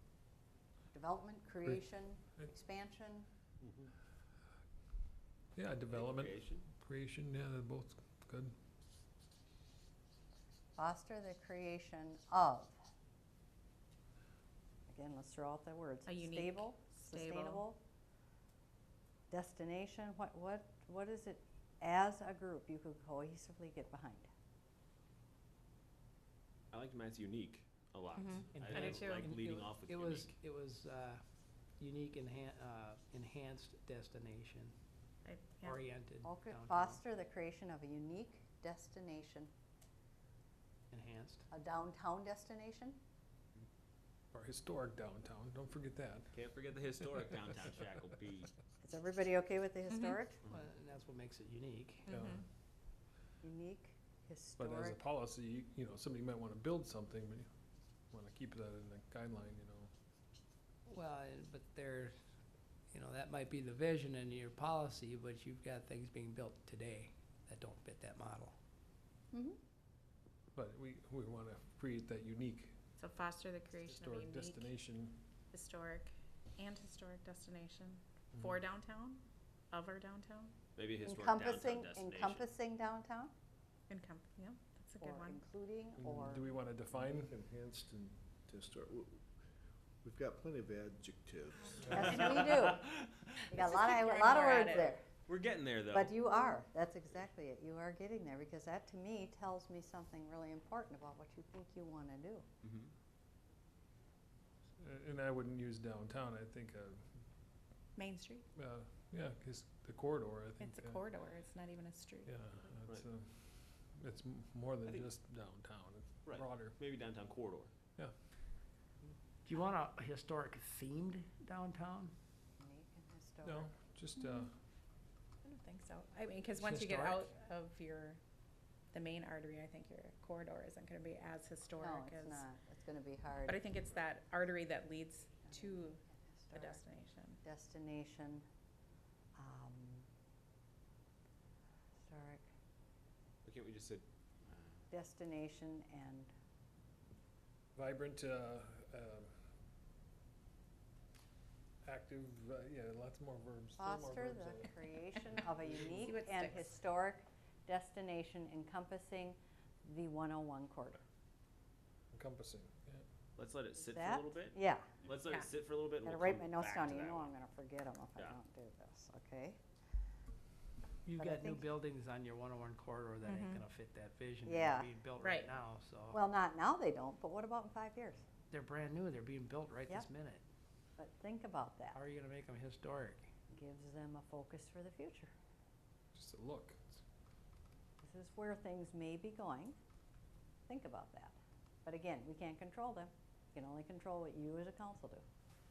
development, creation, Right. expansion, Yeah, development, Creation. creation, yeah, they're both good. foster the creation of. Again, let's throw out the words. A unique, Stable, stable- sustainable. Destination, what, what, what is it as a group you could cohesively get behind? I liked mine's unique a lot. Mhm. And I do like- too. Like And it leading wa- off with It was, unique. it was uh, unique enhan- uh, enhanced destination I- yeah. oriented Okay, downtown. Foster the creation of a unique destination, Enhanced. Mm-hmm. a downtown destination? Our historic downtown, don't forget that. Can't forget the historic downtown Shakopee. Is everybody okay with the Mm-hmm. historic? Well, and that's what makes it unique. Yeah. Mhm. Unique, Um, But as a historic, policy, you, you know, somebody might wanna build something, but you wanna keep that in the guideline, you know. Well, and- but there, you know, that might be the vision in your policy, but you've got things being built today that don't fit that model. But we, we wanna create that unique So foster the creation of a historic unique, destination. historic, and historic destination Mm-hmm. for downtown, of our downtown, Maybe a historic downtown encompassing, destination. encompassing downtown? and com- yeah, that's a Or good one. including, Mm, or? Do we wanna define? Enhanced and to start, w- we've got plenty of adjectives. Yes, we do. You got a lot of, a Throwing lot of more at words it. there, We're getting there though. but you are, that's exactly it, you are getting there, because that to me tells me something really important about what you think you wanna do. Mhm. Mm-hmm. Uh, And I wouldn't use downtown, I think, uh, Main Street, uh, yeah, 'cause the corridor, I think. it's a Mm-hmm. uh, corridor, it's not even a street. Yeah, it's, uh, it's m- more than think- just downtown, it's Right. broader. Maybe downtown corridor. Do you want a historic themed downtown? Unique and historic. No, just, uh, Mm. I don't think so. I mean, because once you get out Historic? of your, the main artery, I think your corridor isn't gonna be as historic No, as. it's not, it's gonna be hard. But I think it's that artery that leads to a Historic destination. Destination, um, historic Why can't we just uh, say? destination and vibrant, uh, um, active, uh, yeah, lots more verbs. throw more Foster verbs uh, the at it. creation of a unique what and sticks. historic destination encompassing the 101 corridor. Encompassing, yeah. Let's let it sit for a That- little bit. Yeah, Let's let Yeah. it sit for a little bit. and gotta we'll write my come notes back down, to you that know one. I'm gonna forget them if I Yeah. don't do this, okay? You've But I got new think- Mm-hmm. buildings on your one-on-one corridor that Mhm. ain't gonna fit that vision. Yeah. They're being built right Right. now, so. Well, not now they don't, but what about in five years? They're brand new, they're being built right Yeah. this minute. But think about that, How are you gonna make them historic? gives them a focus for the future. Just a look. This is where things may be going, think about that. But again, we can't control them, we can only control what you as a council do.